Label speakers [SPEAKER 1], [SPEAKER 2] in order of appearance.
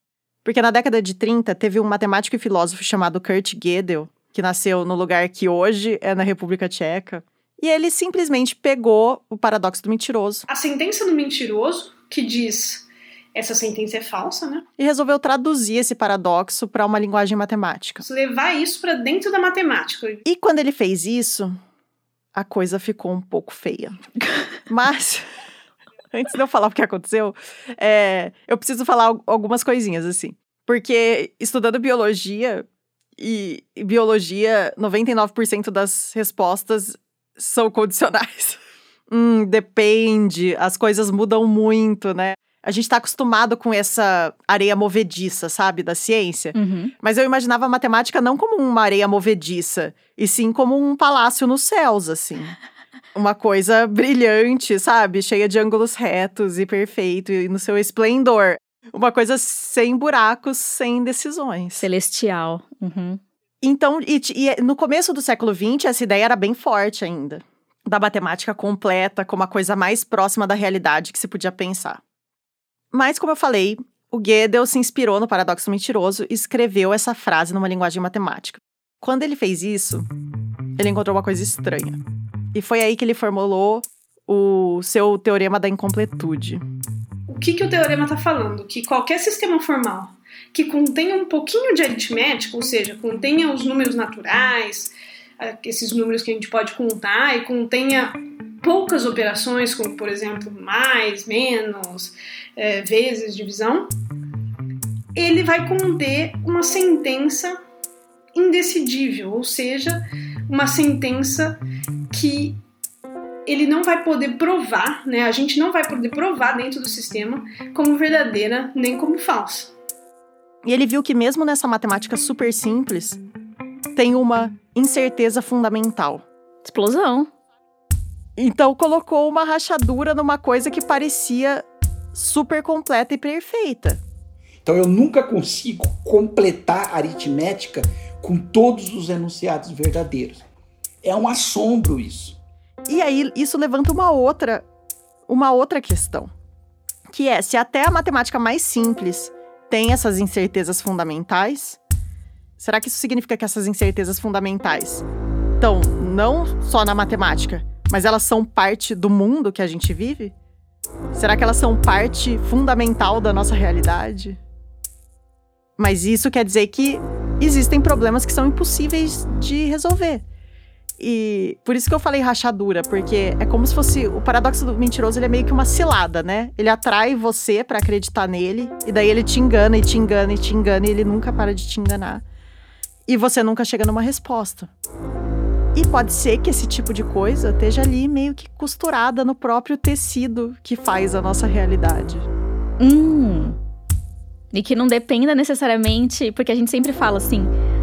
[SPEAKER 1] Porque na década de 30, teve um matemático e filósofo chamado Kurt Gödel, que nasceu no lugar que hoje é na República Tcheca. E ele simplesmente pegou o paradoxo do mentiroso
[SPEAKER 2] A sentença do mentiroso, que diz essa sentença é falsa, né?
[SPEAKER 1] e resolveu traduzir esse paradoxo para uma linguagem matemática.
[SPEAKER 2] Levar isso para dentro da matemática.
[SPEAKER 1] E quando ele fez isso, a coisa ficou um pouco feia. Mas, antes de eu falar o que aconteceu, é, eu preciso falar al- algumas coisinhas assim. Porque estudando biologia, e, e biologia, 99% das respostas são condicionais. hum, depende, as coisas mudam muito, né? A gente tá acostumado com essa areia movediça, sabe, da ciência.
[SPEAKER 3] Uhum.
[SPEAKER 1] Mas eu imaginava a matemática não como uma areia movediça, e sim como um palácio nos céus, assim. Uma coisa brilhante, sabe? Cheia de ângulos retos e perfeito, e no seu esplendor. Uma coisa sem buracos, sem decisões.
[SPEAKER 3] Celestial. Uhum.
[SPEAKER 1] Então, e, e no começo do século XX, essa ideia era bem forte ainda. Da matemática completa como a coisa mais próxima da realidade que se podia pensar. Mas, como eu falei, o Gödel se inspirou no paradoxo mentiroso e escreveu essa frase numa linguagem matemática. Quando ele fez isso, ele encontrou uma coisa estranha. E foi aí que ele formulou o seu teorema da incompletude.
[SPEAKER 2] O que, que o teorema está falando? Que qualquer sistema formal que contenha um pouquinho de aritmética, ou seja, contenha os números naturais, esses números que a gente pode contar, e contenha poucas operações, como por exemplo mais, menos, é, vezes, divisão, ele vai conter uma sentença indecidível, ou seja, uma sentença que ele não vai poder provar, né? A gente não vai poder provar dentro do sistema como verdadeira nem como falsa.
[SPEAKER 1] E ele viu que mesmo nessa matemática super simples, tem uma incerteza fundamental.
[SPEAKER 3] Explosão.
[SPEAKER 1] Então colocou uma rachadura numa coisa que parecia super completa e perfeita.
[SPEAKER 4] Então eu nunca consigo completar a aritmética com todos os enunciados verdadeiros. É um assombro isso.
[SPEAKER 1] E aí isso levanta uma outra uma outra questão, que é se até a matemática mais simples tem essas incertezas fundamentais, será que isso significa que essas incertezas fundamentais estão não só na matemática, mas elas são parte do mundo que a gente vive? Será que elas são parte fundamental da nossa realidade? Mas isso quer dizer que existem problemas que são impossíveis de resolver. E por isso que eu falei rachadura, porque é como se fosse o paradoxo do mentiroso, ele é meio que uma cilada, né? Ele atrai você para acreditar nele, e daí ele te engana e te engana e te engana e ele nunca para de te enganar. E você nunca chega numa resposta. E pode ser que esse tipo de coisa esteja ali meio que costurada no próprio tecido que faz a nossa realidade.
[SPEAKER 3] Hum. E que não dependa necessariamente, porque a gente sempre fala assim,